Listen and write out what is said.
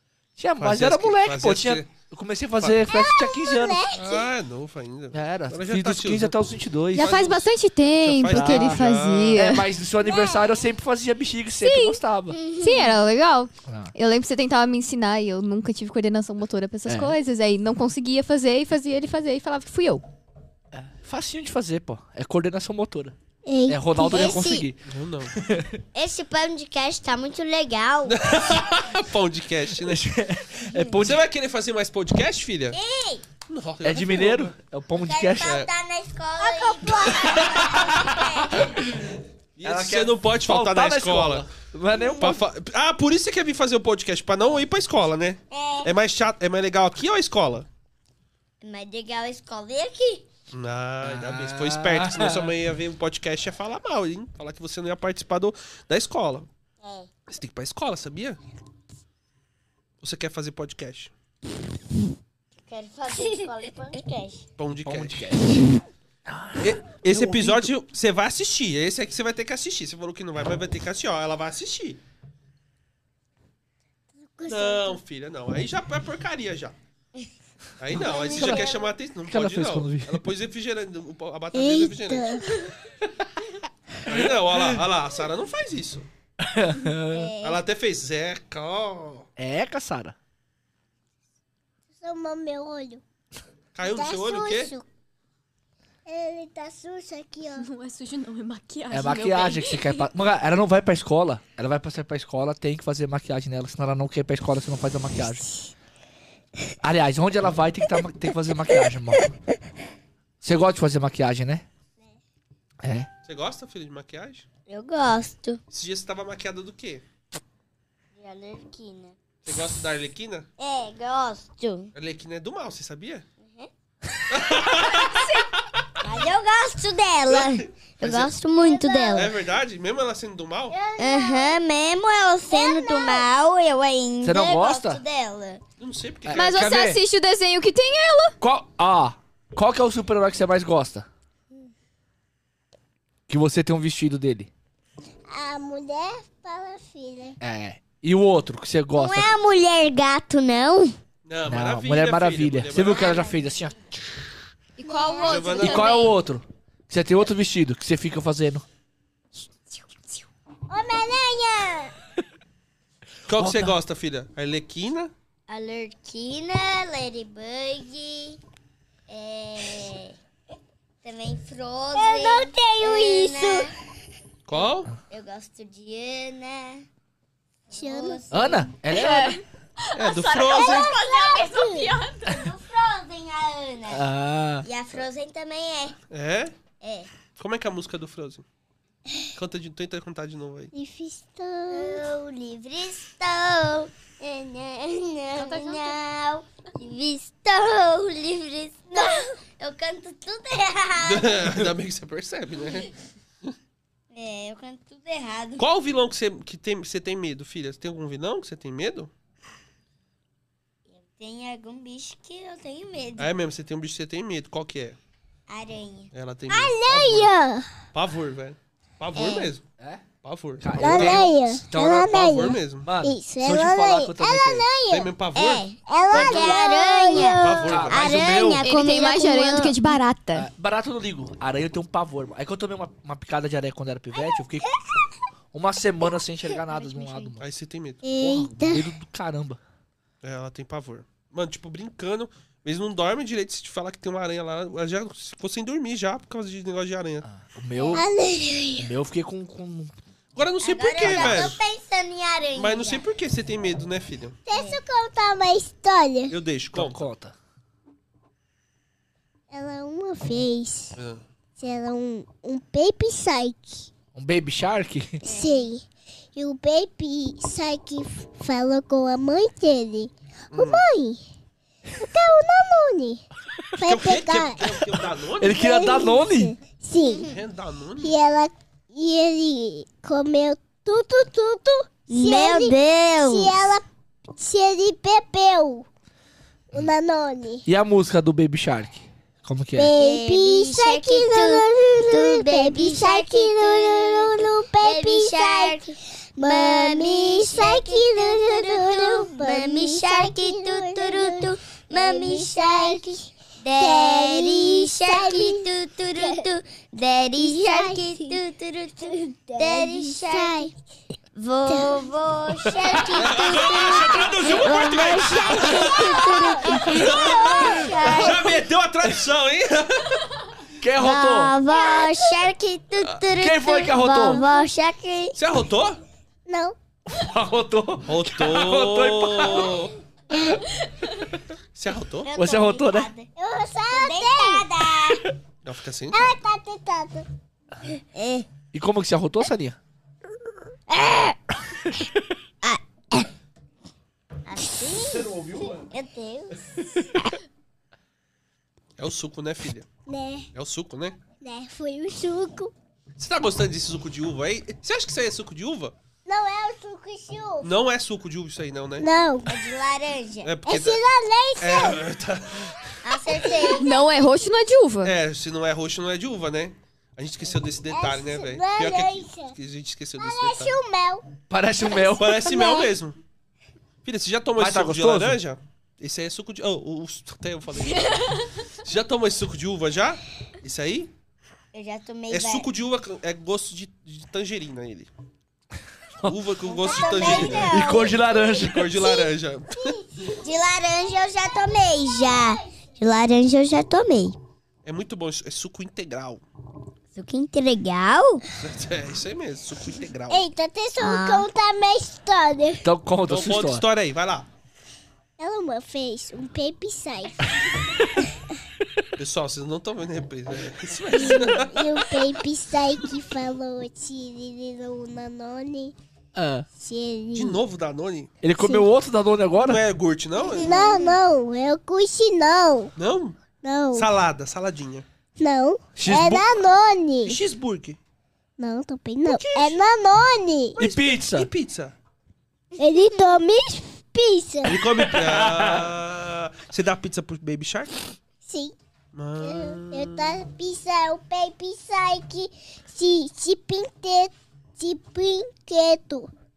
Tinha, mas Fazia era as que- moleque, fazia pô. as Tinha... que- Eu comecei a fazer festa, tinha 15 anos. Ah, é novo ainda. Já era, Agora já fiz tá dos 15 tiozão. até os 22. Já faz bastante tempo faz que ele tempo, já. fazia. É, mas no seu aniversário eu sempre fazia bexiga, e sempre gostava. Sim, era legal. Eu lembro que você tentava me ensinar e eu nunca tive coordenação motora pra essas coisas. Aí não conseguia fazer e fazia ele fazer e falava que fui eu. Facinho de fazer, pô. É coordenação motora. Ei, É, Ronaldo ia Esse- conseguir. Eu não. Esse podcast tá muito legal. podcast, né? É, pô, É Você vai querer fazer mais podcast, filha? Nossa, É de mineiro? É o pomo de queixa. tá Faltar Tá na escola. E você não pode faltar, na escola. Não é nem um Pra fa- Ah, por isso você quer vir fazer o podcast, pra não ir pra escola, né? É. mais chato, é mais legal aqui ou a escola? e- Mas legal a escola. E aqui? Ah, ainda bem, você foi esperto, senão sua mãe ia ver um podcast e ia falar mal, hein? Falar que você não ia participar do, da escola. Você tem que ir pra escola, sabia? Ou Você quer fazer podcast? Quero fazer escola e podcast. Pão de queijo. Ah, é E- Esse episódio você vai assistir. Esse aqui você vai ter que assistir. Você falou que não vai, mas vai ter que assistir. Ó, ela vai assistir. Não, filha, não. Aí já é porcaria já. Aí não, aí você já quer chamar atenção. Não ela pode fez não. quando vi? Ela pôs refrigerante, a batata dele Eita. refrigerante. Aí não, olha lá, olha lá, a Sara não faz isso. É. Ela até fez Zeca, ó. É, caçara. Soma meu olho. Caiu no Tá seu olho o quê? sujo. Ele tá sujo aqui, ó. Não é sujo, não, é maquiagem. É maquiagem que você quer. Pra... Mano, ela não vai pra escola. Ela vai passar pra escola, tem que fazer maquiagem nela. Senão ela não quer ir pra escola, você não faz a maquiagem. Aliás, onde ela vai tem que, tá- tem que fazer maquiagem, mano. Você gosta de fazer maquiagem, né? É. Você gosta, filho, de maquiagem? Eu gosto. Esse dia você tava maquiada do quê? De alerquina. Você gosta da Arlequina? É, gosto. Arlequina é do mal, você sabia? Mas eu gosto dela. Eu gosto muito dela. É verdade? Mesmo ela sendo do mal? Aham, mesmo ela sendo do mal, eu ainda Você não gosta? gosto dela. Eu não sei porque. é. Mas Quer você ver? assiste o desenho que tem ela. Qual. Ah, qual que é o super-herói que você mais gosta? Que você tem um vestido dele. A mulher fala filha. É. E o outro que você Não gosta? é a mulher gato, não? Não, Não, maravilha. Mulher filho, Maravilha. Mulher você viu o que ela já fez assim, ó. E qual o outro? Giovana- E qual é o outro? Você tem outro vestido que você fica fazendo. Homem-Aranha! Qual que você gosta, filha? Arlequina? Alerquina, Ladybug, é... também Frozen. Eu não tenho isso! Ana. Qual? Eu gosto de Ana. Chama. Ana? Ela é Ana. É, do Frozen. Do Frozen, a Ana. Ah. E a Frozen também é. É? É. Como é que é a música do Frozen? Canta de... Tenta cantar de novo aí. Difícil. Eu livre estou. Não, não, Canta junto. não. Livre estou, livre estou. Eu canto tudo errado. Ainda bem que você percebe, né? É, eu canto tudo errado. Qual o vilão que você que tem, você tem medo, filha? Você tem algum vilão que você tem medo? Tem algum bicho que eu tenho medo. Ah, é mesmo, você tem um bicho que você tem medo. Qual que é? Aranha. Ela tem medo. Aranha! Pavor, velho. Pavor mesmo. É? Pavor. Cara, eu tenho- Aranha! Então, Ela Pavor aranha! mesmo. Mano, Isso, se é eu te falar aranha. que eu também tenho. Tem mesmo pavor? É, Ela Porque a aranha. Pavor, Cara, velho. mas o meu- Aranha, Ele comida tem mais de com aranha do lã. que de barata. É, Barato eu não ligo. Aranha eu tenho um pavor. mano. É que eu tomei uma, uma picada de aranha quando era pivete, eu fiquei uma semana sem enxergar nada de um lado, mano. Aí você tem medo. Eita! Porra, medo do caramba. É, ela tem pavor. Mano, tipo, brincando. Eles não dormem direito se te falar que tem uma aranha lá. Ela já ficou sem dormir já por causa de negócio de aranha. O meu, o Aranha! meu eu fiquei com, com. Agora eu não sei Agora porquê, eu já velho. tô pensando em aranha. Mas não sei por que você tem medo, né, filha? Deixa eu contar uma história. Eu deixo, Então, conta. conta. Ela uma vez Ah. era um, um baby psyche. Um baby shark? É. Sim. E o baby psyche falou com a mãe dele. Hum. Ô mãe, até o Nanone vai o quê? pegar... Que, que, que, o Danone? Ele queria dar nome? Sim. É Danone? E ela. E ele comeu tudo, tudo. Se Meu ele, Deus! Se ela. Se ele bebeu o Nanone. E a música do Baby Shark? Como que é? Baby Shark, Shark, tu- lulululu, tu- Baby Shark, lulululu, Baby Shark. Mami Shark, lulululu, Mami Shark, tuturutu. Mami Shark. Daddy Daddy Shark, Shark, tuturutu. Daddy Shark, tuturutu. Daddy Shark. Vovô Shark, tuturutu. Ah, Vovô Shark, tuturutu. Vovô Shark. Já meteu a tradição, hein? Quem arrotou? Vovó Shark, tuturutu. Quem foi que arrotou? Vovó Shark. é- Você arrotou? Não, Arrotou. Arrotou. Arrotou Arrotou Você arrotou? É. Eu Você tô arrotou, né? deitada. Eu só Deitada! Ela fica assim? tá tentando. É. E como que você arrotou, Sarinha? Assim? Você não ouviu, mano? Meu Deus. É o suco, né, filha? Né, É o suco, né? né? Foi o suco. Você tá gostando desse suco de uva aí? Você acha que isso aí é suco de uva? Não é o suco chuva. Não é suco de uva isso aí, não, né? Não. É de laranja. É porque. É silêncio. É, tá- Acertei. Não é roxo, não é de uva. é, se não é roxo, não é de uva, né? A gente esqueceu desse detalhe, né, velho? Pior que aqui- que a gente esqueceu desse detalhe. É Parece né? o mel. Parece um mel. Parece mel mesmo. Filha, você já tomou Mas esse tá suco gostoso? de laranja? Esse aí é suco de. Oh, o- o- até eu falei. você já tomou esse suco de uva já? Isso aí? Eu já tomei É va- suco de uva, com- é gosto de, de tangerina ele. Uva com gosto de Também tangerina. não. E cor de laranja. Cor de laranja. De laranja eu já tomei, já. De laranja eu já tomei. É muito bom, é suco integral. Suco integral? É isso aí mesmo, suco integral. Eita, um deixa eu Ah. contar minha história. Então conta a Então conta a sua história. história aí, vai lá. Ela uma fez um paper sai. Pessoal, vocês não estão vendo reprise. né? Isso vai e o paper sai que falou tiririro nanone. Ah. De Tiririro. novo Danone? Ele comeu outro da dona agora? Não é iogurte, não? Não, não, eu curti não. Não? Não, Salada, saladinha. não. É Cheesebo- E nanone. cheeseburger. Não, também não. É nanone. E pizza? E pizza. Ele toma pizza. Ele come. Ah, você dá pizza pro Baby Shark? Sim. Ah, Eu tá pizza, o paper sai que se, se pinte, se pinqueto.